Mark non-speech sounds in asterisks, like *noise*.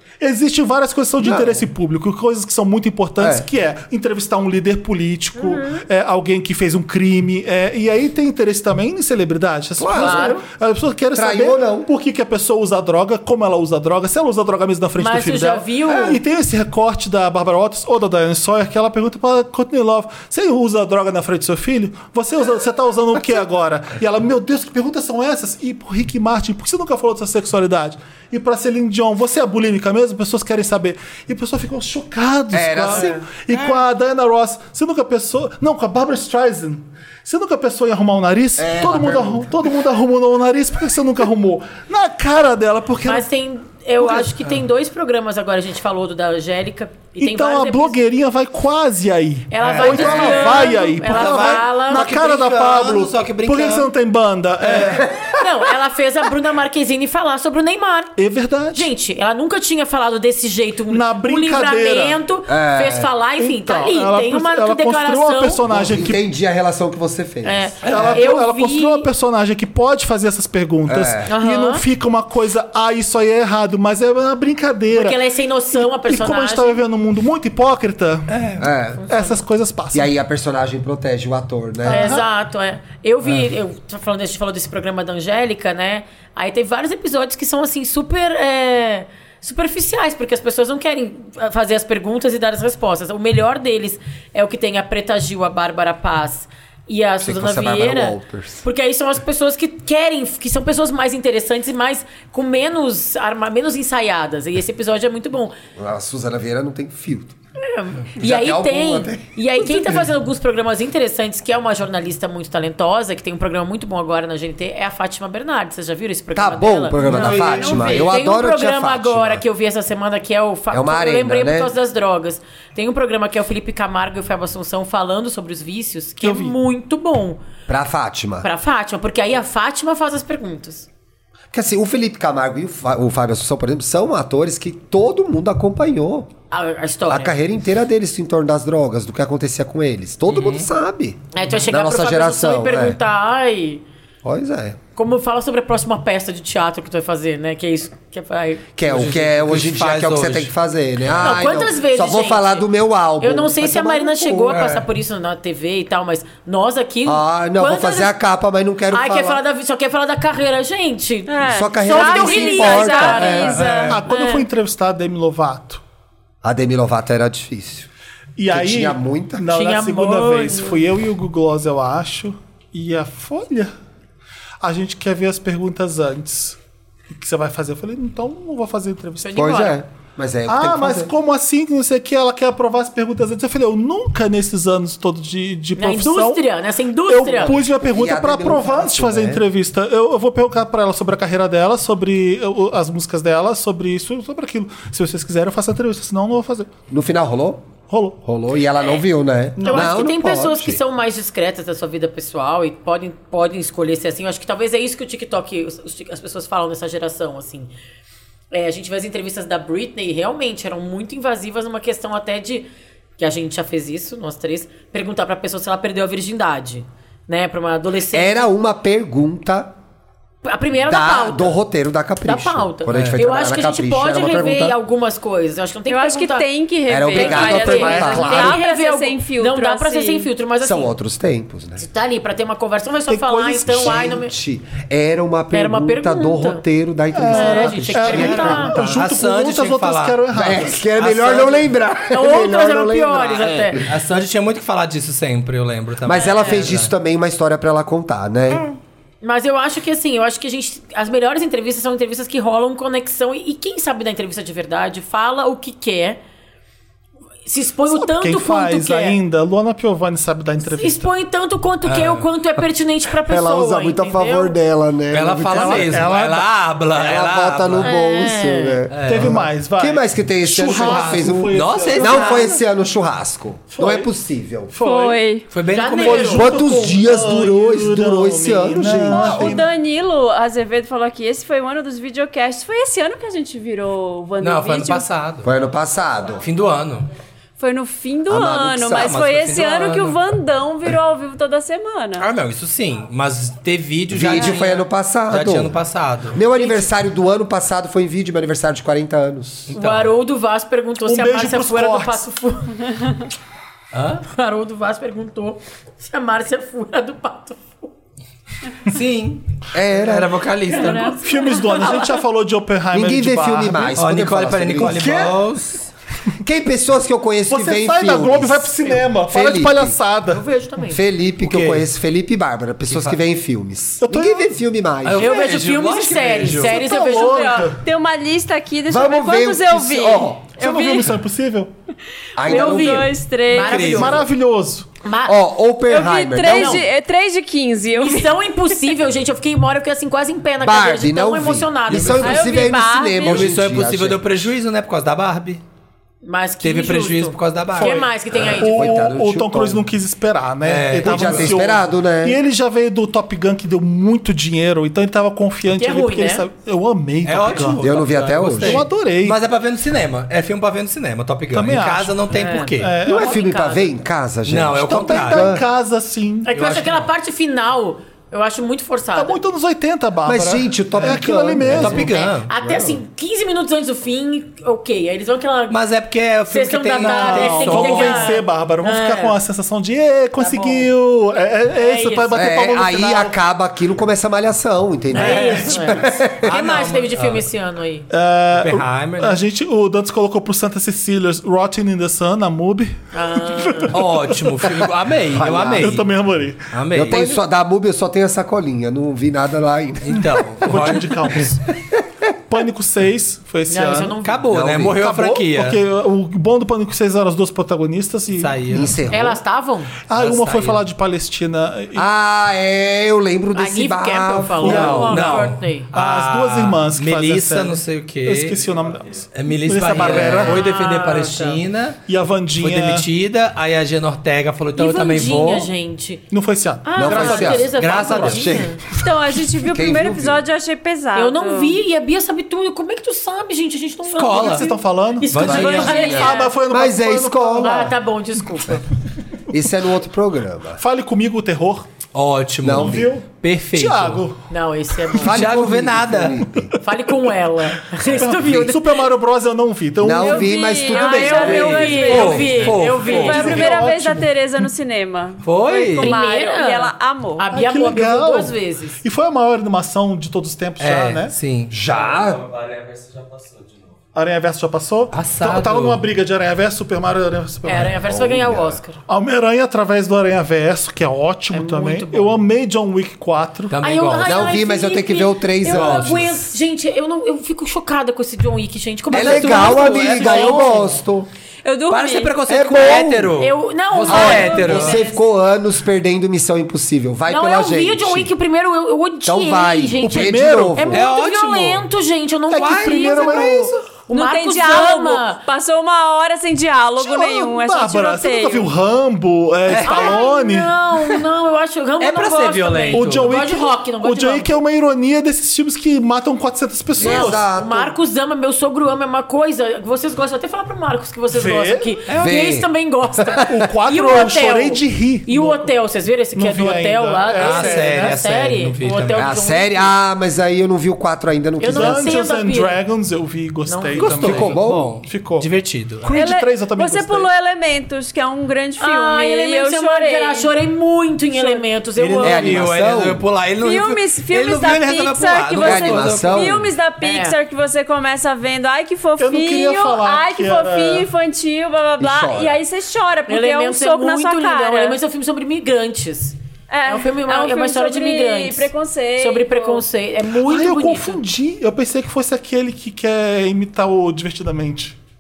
Existem várias coisas que são de Não. interesse público, coisas que são muito importantes, É. que é entrevistar um líder político, Uhum. é, alguém que fez um crime. é, e aí tem interesse também em celebridade. As Claro. pessoas, as pessoas querem Traiu saber ou não. por que, que a pessoa usa droga, como ela usa droga, se ela usa droga mesmo na frente Mas do filho você já dela. viu- É, e tem esse recorte da Barbara Walters ou da Diane Sawyer que ela pergunta pra Courtney Love: você usa droga na frente do seu filho? Você, usa, você tá usando o que agora? E ela, meu Deus, que perguntas são essas? E pro Rick Martin, por que você nunca falou da sua sexualidade? E pra Celine Dion, você é bulímica mesmo? Pessoas querem saber. E pessoas ficam chocadas. Era com a- assim. E com a Diana Ross, você nunca pensou. Não, com a Barbara Streisand. Você nunca pensou em arrumar o nariz? É, todo, uma mundo arru- todo mundo arrumou o nariz, por que você nunca arrumou? Na cara dela, porque ela Mas tem. Eu acho que tem dois programas agora, a gente falou do da Angélica. E tem então vários a episódios. blogueirinha vai quase aí. Ela vai Ou então ela desviando, vai aí. Porque ela ela, vai fala. na Só que cara da brincando, Pablo. só que Por que brincando. você não tem banda? É, Não, ela fez a Bruna Marquezine falar sobre o Neymar. é verdade. Gente, ela nunca tinha falado desse jeito. Um, Na um brincadeira. livramento, É. fez falar, enfim, tá ali. Então, ela, tem uma ela construiu uma declaração. personagem que Entendi a relação que você fez. É, Ela, eu ela vi- construiu uma personagem que pode fazer essas perguntas É. Aham. e não fica uma coisa, ah, isso aí é errado, mas é uma brincadeira. Porque ela é sem noção, E a como a gente personagem. tá vivendo um mundo muito hipócrita, É. essas coisas passam. E aí a personagem protege o ator, né? É, Exato, é. Eu vi, eu tô falando, a gente falou desse programa da Angélica, né? Aí tem vários episódios que são assim super é, superficiais, porque as pessoas não querem ah, fazer as perguntas e dar as respostas. O melhor deles é o que tem a Preta Gil, a Bárbara Paz. e a Sei que Susana você é Bárbara Vieira. Walters. Porque aí são as pessoas que querem, que são pessoas mais interessantes e mais com menos arma, menos ensaiadas. E esse episódio é muito bom. A Suzana Vieira não tem filtro. E Já aí tem né? algum tem. até. E aí quem tá fazendo alguns programas interessantes, que é uma jornalista muito talentosa, que tem um programa muito bom agora na GNT, é a Fátima Bernardes. Vocês já viram esse programa Tá bom dela? o programa Não, da eu não Fátima. vi. Eu tem adoro um a tia programa Fátima. agora que eu vi essa semana que é o Fa- É uma que arena, eu lembrei né? por causa das drogas. Tem um programa que é o Felipe Camargo e o Fábio Assunção falando sobre os vícios, que Eu é vi. muito bom Pra Fátima. pra Fátima, porque aí a Fátima faz as perguntas. Porque assim, o Felipe Camargo e o, Fá- o Fábio Assunção, por exemplo, são atores que todo mundo acompanhou. A, a história. A carreira inteira deles em torno das drogas, do que acontecia com eles. Todo mundo sabe. É, tu vai chegar da pro nossa Fábio Assunção geração. e perguntar, ai, é. Pois é. como fala sobre a próxima peça de teatro que tu vai fazer, né? Que é isso que é vai- Que é o que é hoje em dia, que é o que você Faz tem que fazer, né? Não, Ai, quantas vezes, Só vou gente? falar do meu álbum. Eu não sei Vai se a tomar Marina no cu. chegou a é. passar por isso na TV e tal, mas nós aqui. Ah, não, vou quantas fazer vezes- a capa, mas não quero Ai, falar. quer falar da, vi- só quer falar da carreira, gente. É. Só carreira Só não deu se release, importa. já, É. release. Ah, quando eu fui entrevistar a Demi Lovato, A Demi Lovato era difícil. e aí... tinha muita- Não, Tinha na segunda muito. vez. Fui eu e o Google Gloss, eu acho, e a Folha. A gente quer ver as perguntas antes. O que você vai fazer? Eu falei, então não vou fazer entrevista. Deixa eu ir Pois embora. é. Mas é o que tem Ah, que mas fazer. como assim que não sei o que ela quer aprovar as perguntas antes? Eu falei, eu nunca nesses anos todos de, de Na profissão... indústria, nessa Eu indústria. pus uma E pergunta a pra Demi provar Lovato, antes de fazer a né? entrevista. Eu, eu vou perguntar pra ela sobre a carreira dela, sobre uh, as músicas dela, sobre isso, sobre aquilo. Se vocês quiserem, eu faço a entrevista, senão eu não vou fazer. No final rolou? Rolou. Rolou e ela não viu, né? É. Eu acho que tem pode. pessoas que são mais discretas da sua vida pessoal e podem, podem escolher ser assim. Eu acho que talvez é isso que o TikTok, os- os tic- as pessoas falam nessa geração, assim. É, a gente vê as entrevistas da Britney e realmente eram muito invasivas numa questão até de. Que a gente já fez isso, nós três, perguntar pra pessoa se ela perdeu a virgindade. Né, pra uma adolescente. Era uma pergunta a primeira da, da, pauta. do roteiro da Capricho. da pauta. Quando a gente foi Eu trabalhar acho na que a gente Capricho, pode era uma rever pergunta- algumas coisas. Eu acho que não tem Eu que acho que perguntar. tem que rever. Era obrigado várias a perguntar, vezes. claro. Não Dá pra ser algum- sem filtro. Não dá pra ser assim. sem filtro, mas São assim, outros tempos, né? Você tá ali pra ter uma conversa, não vai só Tem falar, coisas- então, ai, não me... Gente, era uma pergunta, Era uma do pergunta. roteiro da entrevista. É, da Capricho. gente, tinha um que Tinha que perguntar. perguntar. É. A Junto com Sandy muitas tinha que outras falar. que eram erradas. É, que é A melhor Sandy- não *laughs* lembrar. É melhor Outras não eram lembrar. É. piores até. A Sandy tinha muito que falar disso sempre, eu lembro também. É. Mas É, ela né? fez disso também uma história pra ela contar, né? É, Mas eu acho que assim, eu acho que a gente. As melhores entrevistas são entrevistas que rolam conexão. E, e quem sabe da entrevista de verdade, fala o que quer. Se expõe o tanto Quem quanto é. faz quer. ainda? Luana Piovani sabe dar Se entrevista. expõe tanto quanto quer, o quanto é pertinente pra pessoa. *laughs* Ela usa muito a entendeu? favor dela, né? Ela fala ela- mesmo, ela- ela, habla, Ela, ela, bota habla. no bolso, É. né? Teve mais, vai. Quem mais que tem esse ano que ela Churrasco, fez um- foi esse Nossa, ano. esse Não ano- foi esse ano o churrasco. Foi. Não é possível. Foi. Foi bem no Janeiro. começo. Quantos com- dias Ai, durou, esse- durou, durou esse ano, menina. gente? O Danilo Azevedo falou que esse foi o ano dos videocasts. Foi esse ano que a gente virou o Wanda Não, foi ano Video? passado. Foi ano passado. Fim do ano. Foi no fim do A Malu que ano, Ah, sabe, mas mas foi foi fim esse do ano, que o ano. Vandão virou ao vivo toda semana. Ah, não, isso sim. Mas ter vídeo já Vídeo tinha- foi ano passado. Já tinha ano passado. Meu aniversário do ano passado foi em vídeo, meu aniversário de 40 anos. Então, O Haroldo Vaz perguntou Um se a beijo Márcia pros Fura do cortes. Passo Furo. Hã? *laughs* O Haroldo Vaz perguntou se a Márcia Fura do Pato Furo. Sim. Era. Era vocalista. Filmes do ano. A gente já falou de Oppenheimer Ninguém de vê Barbie. filme mais. Ó, Podemos Nicole, falar peraí, sobre Nicole isso? Quê? Balls. Tem pessoas que eu conheço que Você veem sai da filmes. Globo e vai pro cinema. Fala de Felipe. Eu palhaçada. vejo também. Felipe, que O quê? eu conheço, Felipe e Bárbara, pessoas que, fa- veem filmes. Eu tô- Ninguém vê filme mais. Ah, Eu vejo vejo, filmes e lógico que séries. vejo. Séries Você eu tá vejo louca? pior. Tem uma lista aqui, deixa Vamos eu ver quantos ver o eu que- vi. ó, Você eu não viu vi Missão Impossível? Ainda eu não vi viu. dois, três. Maravilhoso. Maravilhoso. Ma- Ó, Eu vi Oppenheimer. três não- de, é, três de 15. Eu vi. Missão Impossível, gente. Eu fiquei embora, eu fiquei assim quase em pé na cadeira Barbie, de tão não vi. emocionada. Missão eu Impossível vi é ir no Barbie. cinema O hoje em Missão dia, Impossível gente. deu prejuízo, né? Por causa da Barbie. Mas que Teve injusto. prejuízo por causa da Barbie. O que mais que tem aí? O, Coitado do o tio Tom Cruise Tom. não quis esperar, É, né? ele já tem esperado, né? E ele já veio do Top Gun, que deu muito dinheiro, então ele tava confiante Que é ali, ruim, porque ele né? sabe... Eu amei É Top Gun. ótimo. Então, Eu não vi Top Gun, até hoje. gostei. Eu adorei. Mas é pra ver no cinema. É filme pra ver no cinema, Top Gun. Também em acho. casa não tem porquê. É. Não é Eu filme vou em pra casa. ver em casa, gente? Não, é o Então tem que contrário. estar em casa, sim. É que eu, acho aquela parte final Eu acho muito forçada. Tá muito anos 80, Bárbara. Mas, gente, o Top É aquilo Gun, ali é mesmo. Top Gun. Até assim, 15 minutos antes do fim, ok. Aí eles vão aquela. Mas é porque é o filme Sessão que tem... da tarde, tem tem que som. Vamos pegar- vencer, Bárbara. Vamos É. Tá ficar com a sensação de "Ê, conseguiu. É, é- é É isso, vai isso. bater É, palma no aí final. acaba aquilo, começa a malhação, entendeu? É isso. né? O que Ah, não, mais teve mas- de filme esse ano aí? É, Oppenheimer, né? o- né? *laughs* a gente, o Dantes colocou pro Santa Cecília Rotten in the Sun, na MUBI. Ótimo filme. Amei, eu amei. Eu também amorei. Amei. Eu tenho só, da MUBI eu só tenho essa colinha, não vi nada lá ainda. Então, *laughs* Rotten de Calmos. um. *laughs* Pânico 6 foi esse Não, ano. isso eu não vi. acabou, Não, né? vi. Morreu a Acabou, franquia. Porque o bom do Pânico 6 eram as duas protagonistas e. Saiu. Encerrou. Elas estavam? Ah, Elas uma foi saíram. falar de Palestina. e- Ah, é, eu lembro A desse Neve Campbell bafo. falou. Não, Laura não. Courtney. as duas irmãs que fazem a Ah, Melissa, série. não sei o quê. Eu esqueci o nome delas. É Melissa Melissa Barreira Barrera. tá. foi defender Ah, Palestina. E a Vandinha. Foi demitida. Aí a Gena Ortega falou, então e eu também Vandinha, vou. gente. Não foi esse ano. Ah, Não, mas foi a esse Teresa Graças a Deus. Valdinha? *laughs* Então, a gente viu o Quem primeiro viu, viu. episódio e achei pesado. Eu não vi e a Bia sabe tudo. Como é que tu sabe, gente? A gente não Escola. O que vocês estão falando? Escola de Vandinha. Vandinha. Ah, mas foi ano Mas foi é ano- escola. Ah, tá bom, desculpa. Esse é no outro programa. Fale comigo o terror. Ótimo. Não Viu? Perfeito. Tiago. Não, esse é bom. Fale Thiago comigo, vê nada. Felipe. Fale com ela. Esse tu viu, né? Super Mario Bros. eu não vi. Então, Não Eu vi, vi. mas tudo Ah, bem. eu, vi, eu vi, eu vi, Fofo, eu vi. fofo. Foi a Isso primeira é vez da ótimo. Tereza no cinema. Foi? Com o Mário, Primeira? e ela amou. A Ah, Bia que Bob viu legal. duas vezes. E foi a maior animação de todos os tempos já, É, né? sim. Já? A Aranha Versa já passou de novo. Aranha Verso já passou? Passado. Então, tava numa briga de Aranha Verso, Super Mario e Aranha Verso, Super É, a Mario. Aranha Versa vai ganhar o Oscar. Homem-Aranha através do Aranha Verso, que é ótimo É também. muito bom. Eu amei John Wick 4. Também Aí eu, gosto. ai, Não ai, vi, mas eu tenho que Felipe, ver o três eu não antes. aguento. Gente, eu, não, eu fico chocada com esse John Wick, gente. Como É que legal, eu amiga, eu gosto. Eu dormi. Para de ser preconceito É com bom. hétero. Eu- não, Você olha, é hétero. eu- Você ficou anos perdendo Missão Impossível. Vai Não, é um pela eu gente. vi o John Wick o primeiro, eu, eu odiei, Então vai. gente. O É primeiro É muito ótimo. violento, gente. Eu não É que gosto o primeiro disso. é o- O não tem Marcos diálogo. ama. Passou uma hora sem diálogo nenhum. É só Bárbara, você tiroteio. nunca viu Rambo, é, Stallone? Ai, não, não, eu acho. Rambo É eu pra não ser gosto violento. também. O John Não gosto Wick, de rock, não gosto o John de Wick rock. é uma ironia desses filmes que matam 400 pessoas. Exato. O Marcos ama, meu sogro ama, é uma coisa. Vocês gostam, eu até falar pro Marcos que vocês Vê. gostam que Vê. Gays *laughs* também gostam. O 4 E eu o hotel? chorei de rir. E o hotel, vocês viram esse que Não é do vi hotel ainda. lá? É a Esse, né? série, A a série, não vi O também. hotel um É do A John série? Wick. Ah, mas aí eu não vi o 4 ainda, não quis. não assistir. sei. Dungeons da and pira. Dragons eu vi e gostei Não também. Ficou bom? Ficou. Divertido. Creed Ele- 3 eu também Você gostei. pulou Elementos, que é um grande filme. Ah, e eu Elementos é chorei. maravilhoso. chorei muito em Elementos. Eu Ele amo. não É viu, animação? ele resolveu pular. Ele não Filmes, viu, ele filmes não da viu, ele resolveu Pixar pular. que Não é você. animação? Filmes É. da Pixar que você começa vendo. Ai, que Eu não queria fofinho. falar Ai, que, que era- fofinho, infantil, blá blá E blá. chora. E, aí você chora, porque é um Elementos é, soco na muito sua lindo. cara. É um- Elementos é um filme sobre imigrantes. É, um filme, uma, é uma história de sobre imigrantes. preconceito. Sobre preconceito. É muito Ah, eu bonito. confundi. Eu pensei que fosse aquele que quer imitar o Divertidamente.